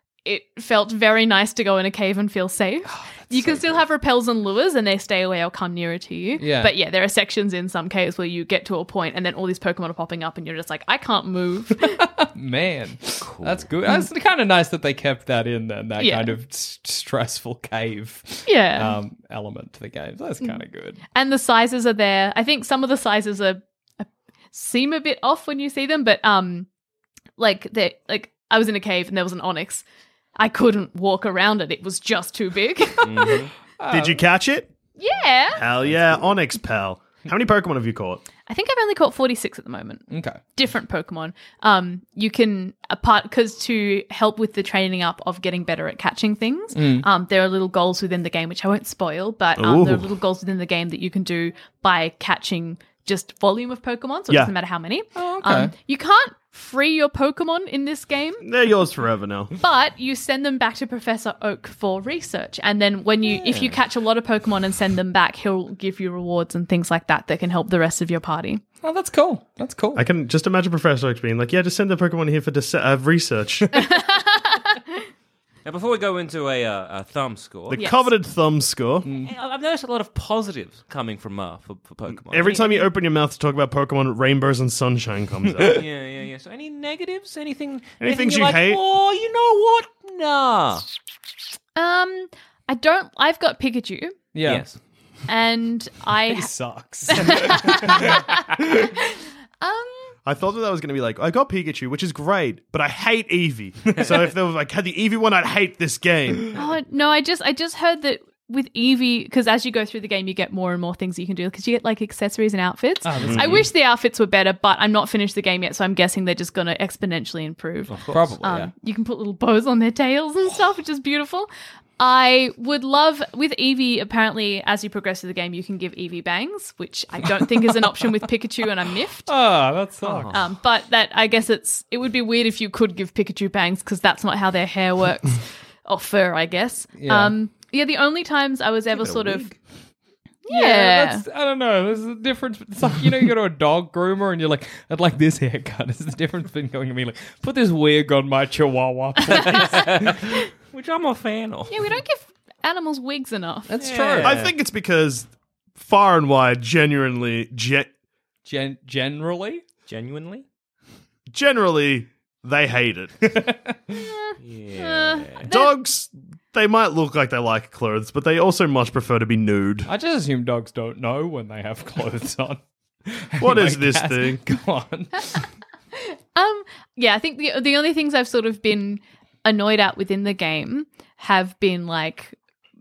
it felt very nice to go in a cave and feel safe. you can still have repels and lures and they stay away or come nearer to you. Yeah. But yeah, there are sections in some caves where you get to a point and then all these Pokemon are popping up and you're just like, I can't move. man, that's good. That's kind of nice that they kept that in then, that Yeah. kind of s- stressful cave yeah. um, element to the game. That's kind of good. and the sizes are there. I think some of the sizes are uh, seem a bit off when you see them, but um, like they like I was in a cave and there was an onyx. I couldn't walk around it; it was just too big. Did you catch it? yeah, Hell yeah, Onyx pal. How many Pokemon have you caught? I think I've only caught forty six at the moment. Okay, Different Pokemon. Um, you can apart because to help with the training up of getting better at catching things. Um, there are little goals within the game which I won't spoil, but um, there are Hmm. Ooh. little goals within the game that you can do by catching just volume of Pokemon. So it Yeah. Oh, doesn't matter how many. okay. Um, you can't free your Pokemon in this game, They're yours forever now. but you send them back to Professor Oak for research. And then when you, if you catch a lot of Pokemon and send them back, he'll give you rewards and things like that that can help the rest of your party. oh, that's cool. That's cool. I can just imagine Professor Oak being like, yeah, just send the Pokemon here for dis- uh, research. the Now, before we go into a, uh, a thumb score, Yes. coveted thumb score. I- I've noticed a lot of positives coming from uh, for, for Pokemon. Every time you open your mouth to talk about Pokemon, rainbows and sunshine comes out. yeah, yeah, yeah. So, any negatives? Anything? Anything you're "Oh, you like, hate? Oh, you know what? Nah. Um, I don't. I've got Pikachu, Yeah. Yes. and I He sucks. um. I thought that, that was going to be like, I got Pikachu, which is great, but I hate Eevee. so if they were like, had the Eevee one, I'd hate this game. Oh no, I just I just heard that with Eevee, because as you go through the game, you get more and more things you can do because you get like accessories and outfits. I wish the outfits were better, but I'm not finished the game yet, so I'm guessing they're just going to exponentially improve. Probably. Um, You can put little bows on their tails and stuff, which is beautiful. I would love with Eevee. Apparently, as you progress through the game, you can give Eevee bangs, which I don't think is an option with Pikachu, and I'm miffed. Oh, that sucks. Um, but that I guess it's it would be weird if you could give Pikachu bangs because that's not how their hair works or fur, I guess. Yeah. Um, yeah, the only times I was ever sort of yeah, that's, I don't know. There's a difference. It's like you know, you go to a dog groomer and you're like, "I'd like this haircut." It's the difference between going to me like, "Put this wig on my chihuahua." please." Which I'm a fan of. yeah, we don't give animals wigs enough. that's true. I think it's because far and wide, genuinely, ge- Gen- generally, Genuinely? generally, they hate it. Uh, Dogs, they might look like they like clothes, but they also much prefer to be nude. I just assume dogs don't know when they have clothes on. What is this Cass, thing? Come on. um, yeah, I think the the only things I've sort of been annoyed at within the game have been like